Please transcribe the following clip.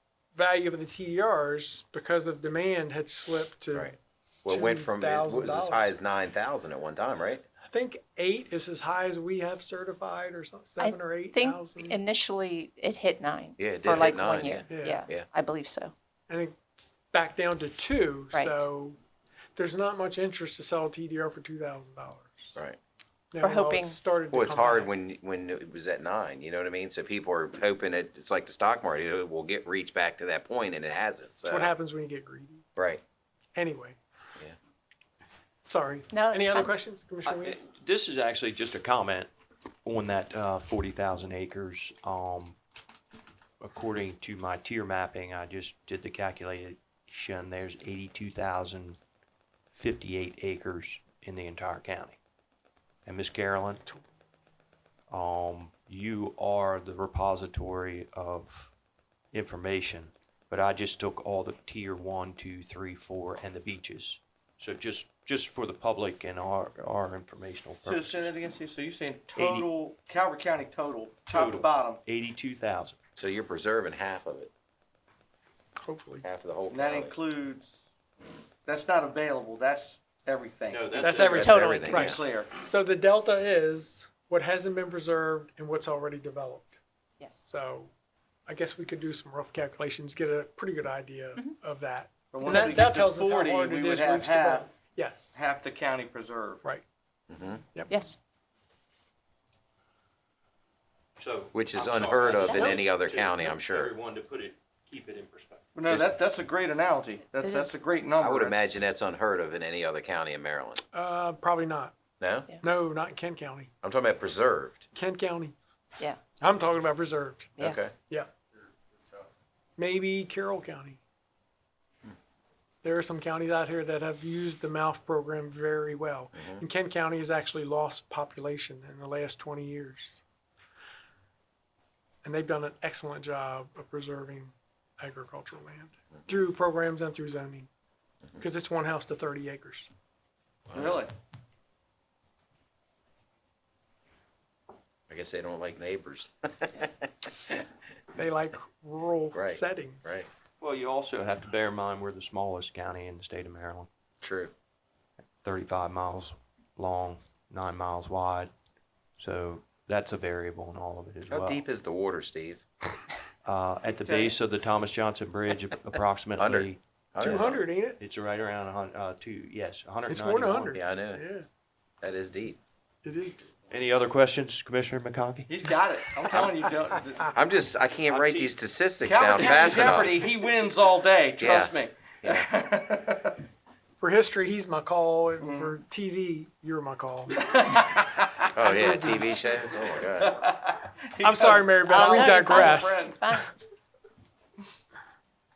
value of the TDRs, because of demand, had slipped to, Right. Well, it went from, it was as $2,000. high as nine thousand at one time, right? I think eight is as high as we have certified or something, seven or eight think thousand. initially it hit nine Yeah, it for did like hit one nine, year. yeah. Yeah. Yeah. I believe so. I think it's back down to two, Right. so there's not much interest to sell a TDR for two thousand dollars. Right. We're hoping- Started to Well, it's come hard back. when, when it was at nine, you know what I mean? So people are hoping it, it's like the stock market, it will get, reach back to that point and it hasn't, That's what so. happens when you get greedy. Right. Anyway. Yeah. Sorry. No, Any it's other fine. questions, Commissioner Williams? This is actually just a comment on that uh, 40,000 acres. Um, According to my tier mapping, I just did the calculation, there's 82,058 acres in the entire county. And Miss Carolyn, um, you are the repository of information, but I just took all the tier one, two, three, four, and the beaches. So just, just for the public and our, our informational So purposes. say that again, Steve. So you're saying total Calvert County total, top to Total. bottom, Eighty-two thousand. So you're preserving half of it, Hopefully. half of the whole and that county. includes. That's not available. That's everything. That's every, That's Total. everything, Right. yeah. clear. so the delta is what hasn't been preserved and what's already developed. Yes. So I guess we could do some rough calculations, get a pretty good idea of that. But And once we that, get that to tells us how 40, hard we it would is have reach the bottom. half. Yes, Half the county preserved. right. Yes. So. Which is I'm sorry, unheard I of just in wanted any other to- county, I'm sure. Everyone to put it, keep it in perspective. Well, No, that that's a great analogy. That's It that's is. a great number. I would That's- imagine that's unheard of in any other county in Maryland. Uh, probably not. No? Yeah. No, not Kent County. I'm talking about preserved. Kent County. Yeah. I'm talking about preserved. Yes. Okay. Yeah. Maybe Carroll County. There are some counties out here that have used the MALF program very well. Mm-hmm. And Kent County has actually lost population in the last 20 years. And they've done an excellent job of preserving agricultural land Mm-hmm. through programs and through zoning. Because it's one house to 30 acres. Really? I guess they don't like neighbors. They like rural Right, settings. Right. Well, you also have to bear in mind, we're the smallest county in the state of Maryland, True. thirty-five miles long, nine miles wide. So that's a variable in all of it as How well. deep is the water, Steve? Uh, at the base of the Thomas Johnson Bridge, approximately, 200, ain't it? it's right around a hun, uh, two, yes, hundred It's and more than ninety-one. 100. Yeah, I know. Yeah, That is deep. it is. Any other questions, Commissioner McConkey? He's got it. I'm telling you. don't- Calvert I'm just, I can't write these statistics down County fast enough. Jeopardy. He wins all day. Trust Yeah. me. For history, he's my call. and For TV, you're my call. Oh, yeah, TV shows? Oh, my God. I'm sorry, Mary Beth. I'll We let you find a digress. Fine.